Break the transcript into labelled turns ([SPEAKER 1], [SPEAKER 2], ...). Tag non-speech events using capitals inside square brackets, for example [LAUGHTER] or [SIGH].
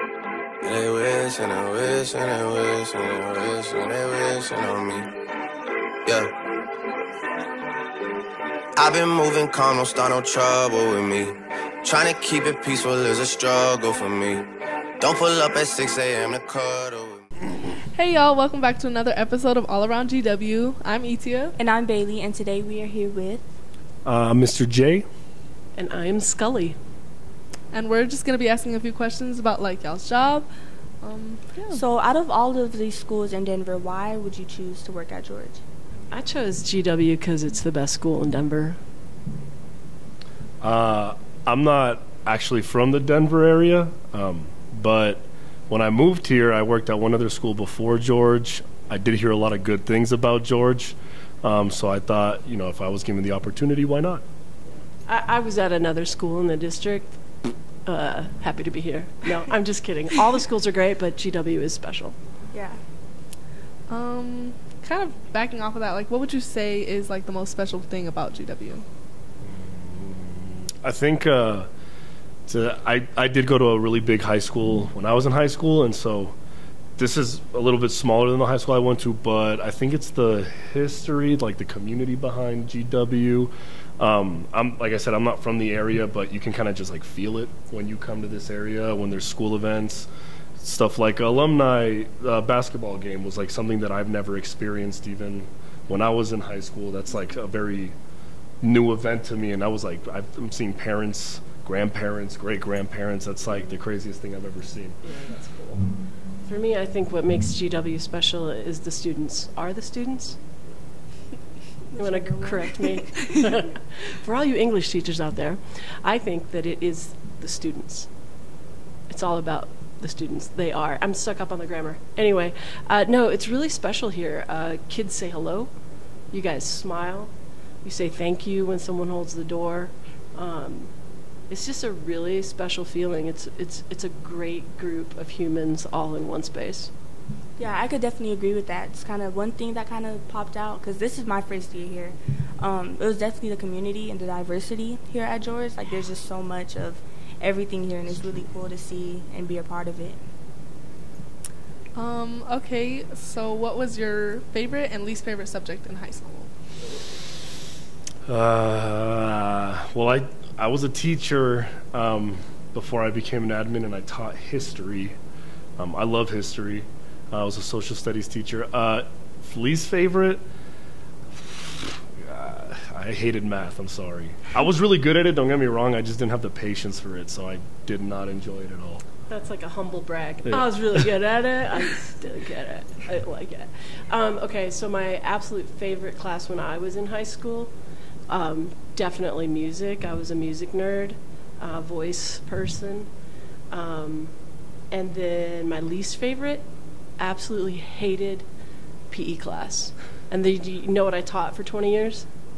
[SPEAKER 1] they wish and they wish and they wish and they wish and they wishing on me. Yeah. I've been moving calm, don't start no trouble with me. Trying to keep it peaceful is a struggle for me. Don't pull up at 6 a.m. to cuddle with me.
[SPEAKER 2] Hey y'all, welcome back to another episode of All Around GW. I'm Etia.
[SPEAKER 3] And I'm Bailey, and today we are here with.
[SPEAKER 4] Uh, Mr. J.
[SPEAKER 5] And I'm Scully.
[SPEAKER 2] And we're just gonna be asking a few questions about like y'all's job. Um, yeah.
[SPEAKER 3] So, out of all of these schools in Denver, why would you choose to work at George?
[SPEAKER 5] I chose GW because it's the best school in Denver.
[SPEAKER 4] Uh, I'm not actually from the Denver area, um, but when I moved here, I worked at one other school before George. I did hear a lot of good things about George, um, so I thought, you know, if I was given the opportunity, why not?
[SPEAKER 5] I, I was at another school in the district. Uh, happy to be here. No, [LAUGHS] I'm just kidding. All the schools are great, but GW is special.
[SPEAKER 3] Yeah.
[SPEAKER 2] Um, kind of backing off of that, like, what would you say is like the most special thing about GW?
[SPEAKER 4] I think uh, to, I, I did go to a really big high school when I was in high school, and so this is a little bit smaller than the high school I went to, but I think it's the history, like the community behind GW. Um, I'm like I said, I'm not from the area, but you can kind of just like feel it when you come to this area when there's school events, stuff like alumni uh, basketball game was like something that I've never experienced even when I was in high school. That's like a very new event to me, and I was like, I'm seeing parents, grandparents, great grandparents. That's like the craziest thing I've ever seen.
[SPEAKER 5] Yeah, that's cool. For me, I think what makes GW special is the students. Are the students? You want to correct me? [LAUGHS] For all you English teachers out there, I think that it is the students. It's all about the students. They are. I'm stuck up on the grammar. Anyway, uh, no, it's really special here. Uh, kids say hello. You guys smile. You say thank you when someone holds the door. Um, it's just a really special feeling. It's it's it's a great group of humans all in one space.
[SPEAKER 3] Yeah, I could definitely agree with that. It's kind of one thing that kind of popped out because this is my first year here. Um, it was definitely the community and the diversity here at George. Like, there's just so much of everything here, and it's really cool to see and be a part of it.
[SPEAKER 2] Um, okay, so what was your favorite and least favorite subject in high school?
[SPEAKER 4] Uh, well, I I was a teacher um, before I became an admin, and I taught history. Um, I love history. Uh, I was a social studies teacher. Uh, least favorite. Uh, I hated math. I'm sorry. I was really good at it. Don't get me wrong. I just didn't have the patience for it, so I did not enjoy it at all.
[SPEAKER 5] That's like a humble brag.
[SPEAKER 4] Yeah.
[SPEAKER 5] I was really good at it. I still get it. I didn't like it. Um, okay, so my absolute favorite class when I was in high school, um, definitely music. I was a music nerd, uh, voice person. Um, and then my least favorite, absolutely hated PE class. And the, do you know what I taught for 20 years?